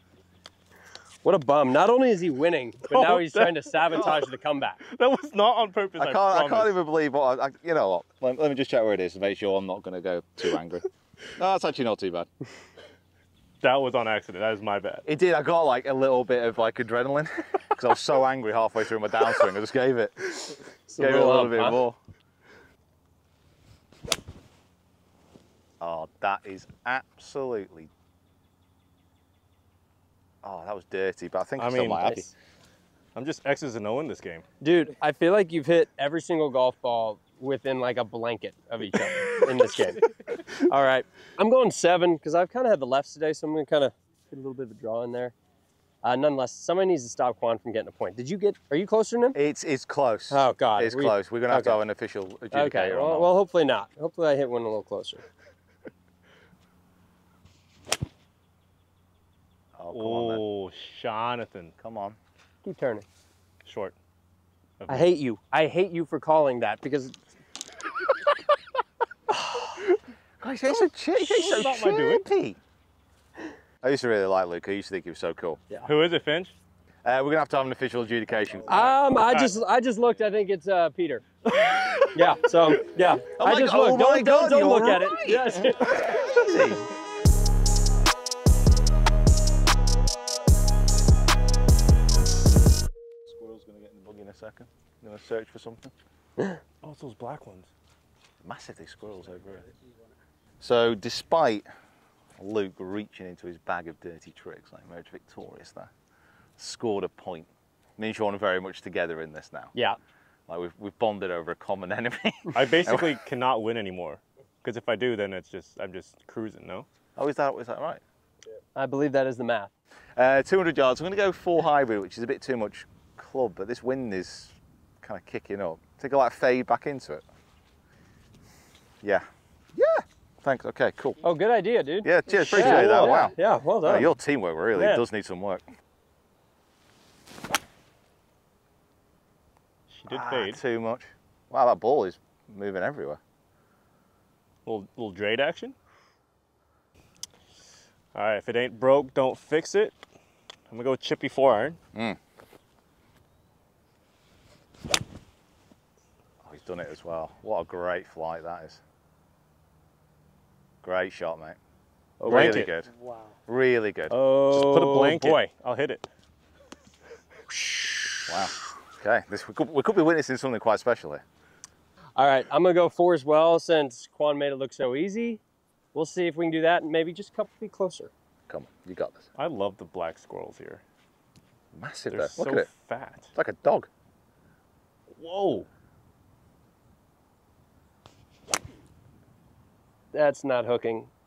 What a bum. Not only is he winning, but Oh, now he's trying to sabotage the comeback. That was not on purpose. I I, can't. I, promise. can't even believe what. I, I- you know what? Let, let me just check where it is to make sure I'm not going to go too angry. no, that's actually not too bad. That was on accident. That is my bad. It did. I got like a little bit of like adrenaline because I was so angry halfway through my downswing. I just gave it, It's gave it a little hump, bit huh? more. Oh, that is absolutely. Oh, that was dirty, but I think I, I still mean, might have Nice. I'm just X's and O in this game. Dude, I feel like you've hit every single golf ball within like a blanket of each other in this game. All right, I'm going seven because I've kind of had the lefts today, so I'm going to kind of get a little bit of a draw in there. Uh, nonetheless, somebody needs to stop Kwon from getting a point. Did you get? Are you closer than him? It's it's close. Oh God, it's we- close. We're gonna have to okay. have an official adjudicator. Okay, well, well, hopefully not. Hopefully, I hit one a little closer. Oh, come on then. Oh, Jonathan. Come on. Keep turning. Short. of I hate you. I hate you for calling that because Guys, he's so, chi- he's so What I doing? chirpy. I used to really like Luke. I used to think he was so cool. Yeah. Who is it, Finch? Uh, we're gonna have to have an official adjudication. um, I just I just looked. I think it's uh, Peter. yeah. So yeah, Oh I just God, looked. oh don't don't, don't you're look at it. Yes. get in the buggy in a second. Gonna search for something. Oh, it's those black ones. Massive these squirrels over here. So, despite Luke reaching into his bag of dirty tricks, like emerged victorious there, scored a point. Me and Sean are very much together in this now. yeah. Like we've, we've bonded over a common enemy. I basically cannot win anymore. Because if I do, then it's just I'm just cruising. No. oh, is that is that right? I believe that is the math. Uh, 200 yards. I'm going to go full hybrid, which is a bit too much club, but this wind is kind of kicking up. Take a like fade back into it. Yeah. Yeah. Thanks. Okay, cool. Oh, good idea, dude. Yeah, cheers. Appreciate yeah, that. yeah, Wow. Yeah. Well done. your teamwork really Yeah. does need some work. She did Ah, fade. Too much. Wow, that ball is moving everywhere. Little little Drade action. All right, if it ain't broke, don't fix it. I'm gonna go chippy four iron. Oh, done it as well. What a great flight that is. Great shot, mate. Oh, really good. Wow. Really good. Oh, Just put a oh, blanket. boy. I'll hit it. Wow. Okay, this we could, we could be witnessing something quite special here. All right, I'm gonna go four as well since Kwon made it look so easy. We'll see if we can do that and maybe just a couple feet closer. Come on, you got this. I love the black squirrels here. Massive They're though. so Look at it. fat. It's like a dog. Whoa. That's not hooking.